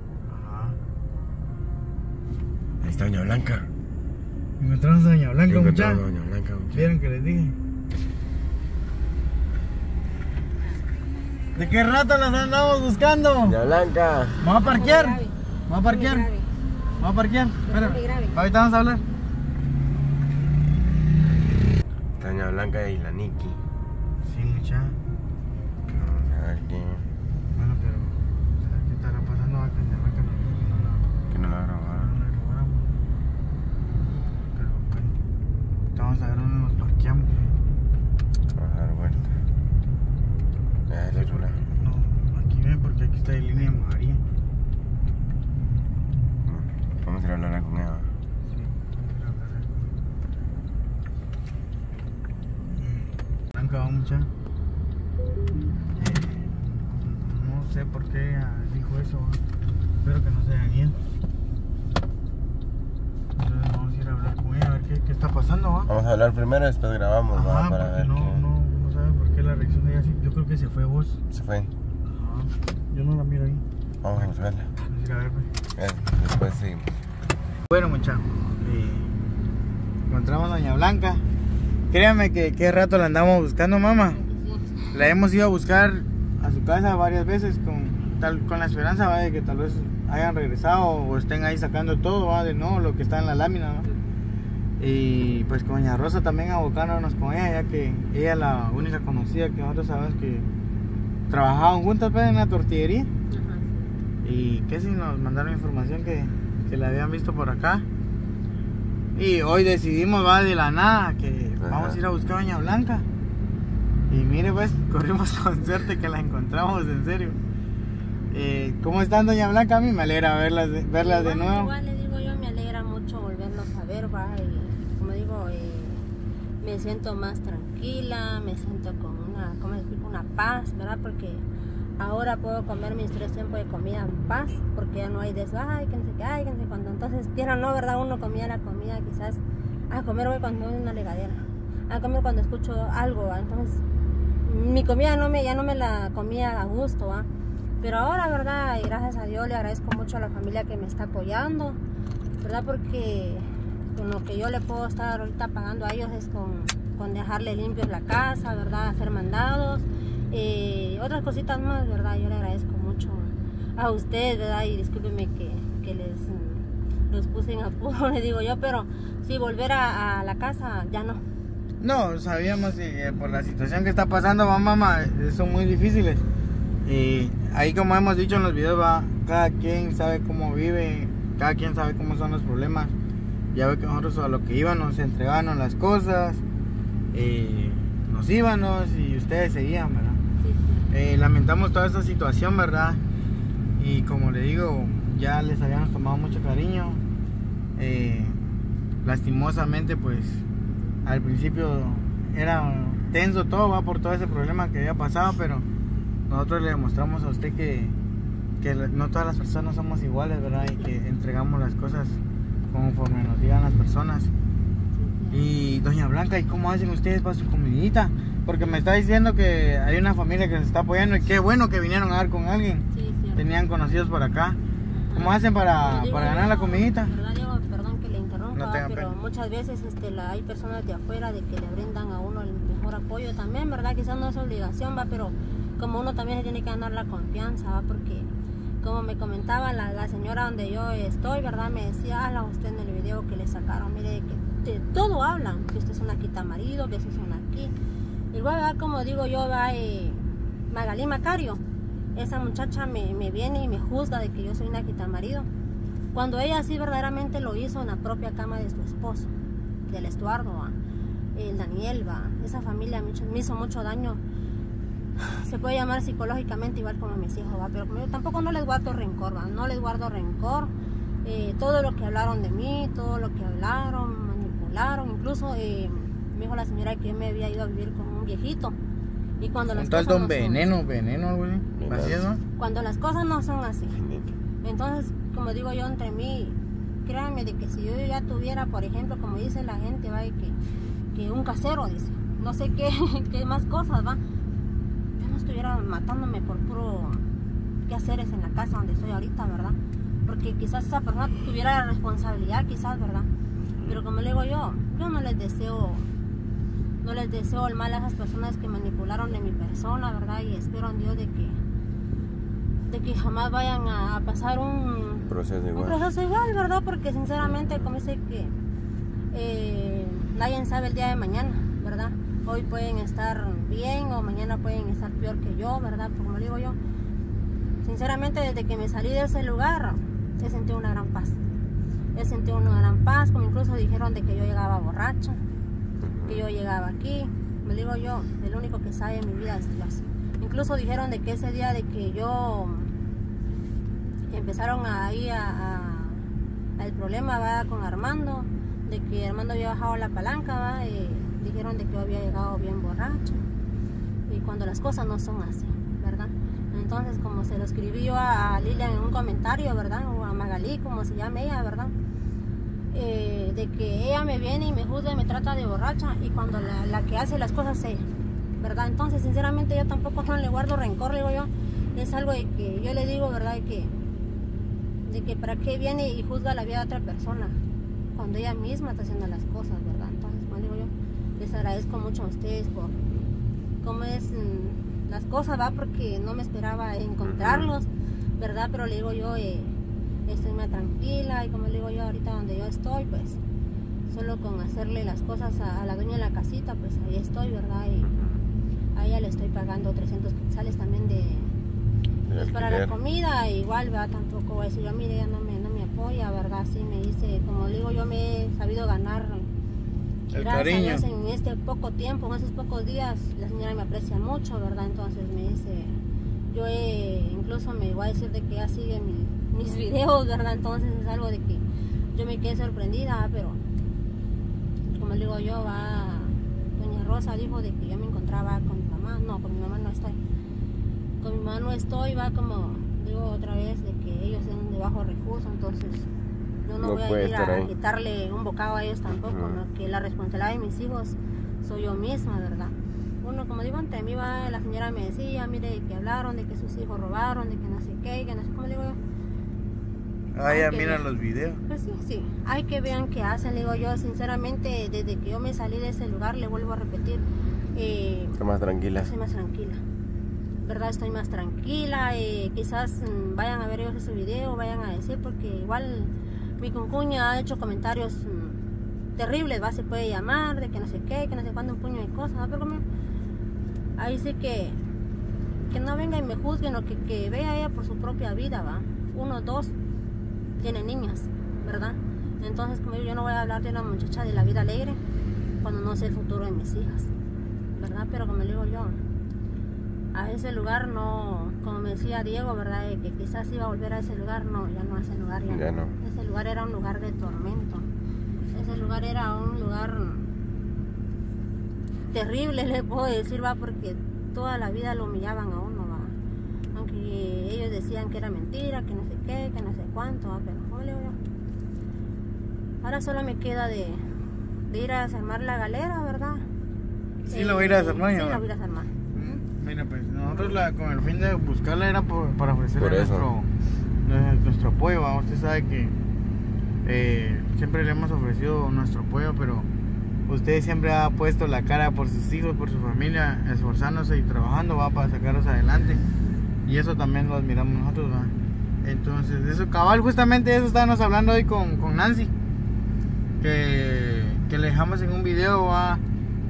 Ajá. Ahí está Doña Blanca. Encontramos a Doña Blanca, mucha. Encontramos a Doña Blanca, mucha. ¿Vieron que les dije? ¿De qué rato las andamos buscando? Doña Blanca. ¿Vamos a parquear? ¿Vamos a parquear? ¿Vamos a parquear? Espera. Ahorita vamos a hablar. Doña Blanca y la Nikki. Sí, mucha. Vamos a ver qué. Bueno, pero. ¿sabes ¿Qué estará pasando? Va a Doña Blanca no, no, no, Que no la no, grabaron. no la grabamos. Pero bueno. ahorita Vamos a ver dónde nos parqueamos. Vamos a dar vuelta. Ya, otro lado. No, aquí ven porque aquí está de línea María. Bueno, Vamos a ir a hablar con ella. Sí, vamos a hablar ahí. Blanca mucha. Eh, no sé por qué ella dijo eso. ¿va? Espero que no se hayan ido. Entonces vamos a ir a hablar con ella a ver qué, está pasando, ¿va? Vamos a hablar primero y después grabamos, ¿va? Ajá, Para porque ver no, qué. no, no sabe por qué la reacción de ella así. Yo creo que se fue vos. Se fue. Ajá. Yo no la miro ahí. Vamos a buscarla. Vamos a ver, pues. Eh, Después seguimos. Bueno, muchachos, encontramos a Doña Blanca. Créanme que qué rato la andamos buscando, mamá. La hemos ido a buscar a su casa varias veces con, tal, con la esperanza ¿va? de que tal vez hayan regresado o estén ahí sacando todo ¿va? de no lo que está en la lámina. ¿va? Y pues con Doña Rosa también abocándonos con ella, ya que ella es la única conocida que nosotros sabemos que trabajaban juntas pues, en la tortillería. Ajá. Y que si nos mandaron información que, que la habían visto por acá. Y hoy decidimos, va de la nada, que Ajá. vamos a ir a buscar a Doña Blanca. Y mire, pues, corrimos con suerte que la encontramos, en serio. Eh, ¿Cómo están, Doña Blanca? A mí me alegra verlas de, verlas de Igual- nuevo. Igual le digo yo, me alegra mucho volverlos a ver, va, y como digo, eh, me siento más tranquila, me siento con una. Una paz, ¿verdad? Porque ahora puedo comer mis tres tiempos de comida en paz, porque ya no hay de ay, que no sé qué, ay, que no sé cuándo. Entonces, quiera o no, ¿verdad? Uno comía la comida quizás, a comer hoy cuando hay una legadera, a comer cuando escucho algo, ¿va? Entonces, mi comida no me, ya no me la comía a gusto, ¿va? Pero ahora, ¿verdad? Y gracias a Dios le agradezco mucho a la familia que me está apoyando, ¿verdad? Porque con lo que yo le puedo estar ahorita pagando a ellos es con, con dejarle limpios la casa, ¿verdad? Hacer mandados, eh, otras cositas más, ¿verdad? Yo le agradezco mucho a ustedes, ¿verdad? Y discúlpenme que, que les mm, los puse en apuro, le digo yo, pero sí, volver a, la casa ya no. No, sabíamos que eh, por la situación que está pasando, mamá, eh, son muy difíciles. Y ahí como hemos dicho en los videos, cada quien sabe cómo vive, cada quien sabe cómo son los problemas. Ya ve que nosotros a lo que íbamos, entregábamos las cosas, eh, nos íbamos y ustedes seguían, ¿verdad? Sí, sí. Eh, lamentamos toda esta situación, ¿verdad? Y como le digo, ya les habíamos tomado mucho cariño. Eh, lastimosamente, pues al principio era tenso todo, va por todo ese problema que había pasado, pero nosotros le demostramos a usted que, que no todas las personas somos iguales, ¿verdad? Y que entregamos las cosas conforme nos digan las personas. Y doña Blanca, ¿y cómo hacen ustedes para su comidita? Porque me está diciendo que hay una familia que se está apoyando y qué bueno que vinieron a dar con alguien. Sí. Tenían conocidos por acá. ¿Cómo hacen para, digo para ganar la comidita? Perdón que le interrumpa, No pero pena. muchas veces este, la, hay personas de afuera de que le brindan a uno el mejor apoyo también, ¿verdad? Quizás no es obligación, va, pero como uno también se tiene que ganar la confianza, va, porque como me comentaba la, señora donde yo estoy, ¿verdad? Me decía, habla usted en el video que le sacaron, mire, que de todo hablan, que usted es una quita marido, que usted es una aquí. Igual, ¿verdad? como digo yo, va, eh, Magalí Macario, esa muchacha me, me viene y me juzga de que yo soy una quita marido. Cuando ella sí verdaderamente lo hizo en la propia cama de su esposo, del Estuardo, ¿va? el Daniel, ¿va? esa familia me hizo mucho daño. Se puede llamar psicológicamente igual como mis hijos, ¿va? pero yo tampoco no les guardo rencor, ¿va? no les guardo rencor. Eh, todo lo que hablaron de mí, todo lo que hablaron, manipularon, incluso eh, me dijo la señora que me había ido a vivir con un viejito. Y cuando las Entonces, cosas don no son veneno, así. Veneno. ¿no? cuando las cosas no son así. Entonces, como digo yo, entre mí, créanme de que si yo ya tuviera, por ejemplo, como dice la gente, va, y que, que un casero, dice, no sé qué, qué más cosas, va, estuviera matándome por puro quehaceres en la casa donde estoy ahorita, ¿verdad? Porque quizás esa persona tuviera la responsabilidad, quizás, ¿verdad? Pero como le digo yo, yo no les deseo, no les deseo el mal a esas personas que manipularon de mi persona, ¿verdad? Y espero en Dios de que, de que jamás vayan a, a pasar un Proceso un igual. proceso igual, ¿verdad? Porque sinceramente, como dice que eh, nadie sabe el día de mañana, ¿verdad? Hoy pueden estar bien o mañana pueden estar peor que yo, ¿verdad? Como digo yo, sinceramente desde que me salí de ese lugar he sentido una gran paz. He sentido una gran paz, como incluso dijeron de que yo llegaba borracha, que yo llegaba aquí. Me digo yo, el único que sabe mi vida es Dios. Incluso dijeron de que ese día de que yo empezaron ahí a, a- el problema va con Armando, de que Armando había bajado la palanca, ¿va? Dijeron de que yo había llegado bien borracho. Y cuando las cosas no son así, ¿verdad? Entonces, como se lo escribí yo a, Lilian en un comentario, ¿verdad? O a Magalí, como se llama ella, ¿verdad? Eh, de que ella me viene y me juzga y me trata de borracha y cuando la, que hace las cosas es ella, ¿verdad? Entonces, sinceramente, yo tampoco no le guardo rencor, digo yo. Es algo de que yo le digo, ¿verdad? De que, de que para qué viene y juzga la vida de otra persona cuando ella misma está haciendo las cosas, ¿verdad? Entonces, como digo yo, les agradezco mucho a ustedes por cómo es mm, las cosas, ¿va? Porque no me esperaba encontrarlos, ¿verdad? Pero le digo yo, eh, estoy más tranquila y como le digo yo, ahorita donde yo estoy, pues solo con hacerle las cosas a, a la dueña de la casita, pues ahí estoy, ¿verdad? Y a ella le estoy pagando 300 quetzales también de, pues para la comida, igual, ¿verdad? Tampoco voy a decir yo, mire, ella no me, no me apoya, ¿verdad? Sí, me dice, como le digo, yo me he sabido ganar, El gracias a cariño. Dios, en este poco tiempo, en esos pocos días, la señora me aprecia mucho, ¿verdad? Entonces me dice, yo he- incluso me voy a decir de que ella sigue mi- mis videos, ¿verdad? Entonces es algo de que yo me quedé sorprendida, pero como le digo yo, va, doña Rosa dijo de que yo me encontraba con mi mamá, no, con mi mamá no estoy con mi mamá no estoy, va como digo otra vez, de que ellos tienen de bajo recurso, entonces yo no, No voy a ir a ahí. quitarle un bocado a ellos tampoco. ¿no? que la responsabilidad de mis hijos soy yo misma, ¿verdad? Uno, como digo, ante mí va, la señora me decía, mire, que hablaron de que sus hijos robaron, de que no sé qué, que no sé cómo digo yo. Ah, ya miran los videos. Pues sí, sí, hay que vean qué hacen, digo yo, sinceramente, desde que yo me salí de ese lugar, le vuelvo a repetir, eh, Está más tranquila. estoy más tranquila. ¿Verdad? Estoy más tranquila. eh, quizás mm, vayan a ver ellos ese video, vayan a decir, porque igual mi concuña ha hecho comentarios mm, terribles, ¿va? Se puede llamar, de que no sé qué, que no sé cuándo, un puño de cosas. Pero como, ahí sí que, que no venga y me juzguen, o que, que vea ella por su propia vida, ¿va? Uno, dos, tiene niñas, ¿verdad? Entonces, como digo, yo no voy a hablar de una muchacha de la vida alegre cuando no sé el futuro de mis hijas, ¿verdad? Pero como le digo yo, a ese lugar no, como me decía Diego, ¿verdad? De que quizás iba a volver a ese lugar, no, ya no a ese lugar, ya, Ya no. no. Ese lugar era un lugar de tormento. Ese lugar era un lugar terrible, le puedo decir, va, porque toda la vida lo humillaban a uno, va. Aunque ellos decían que era mentira, que no sé qué, que no sé cuánto, va, pero ¿cómo le digo yo? Ahora solo me queda de, de ir a desarmar la galera, ¿verdad? Sí, lo voy a ir a desarmar, Sí, ya lo voy a ir a desarmar. Mira, pues nosotros la, con el fin de buscarla era por- para ofrecerle Por nuestro, nue- nuestro apoyo. ¿va? Usted sabe que eh, siempre le hemos ofrecido nuestro apoyo, pero usted siempre ha puesto la cara por sus hijos, por su familia, esforzándose y trabajando va para sacarlos adelante. Y eso también lo admiramos nosotros. ¿va? Entonces, eso cabal, justamente eso estábamos hablando hoy con, con Nancy. Que, que le dejamos en un video, va.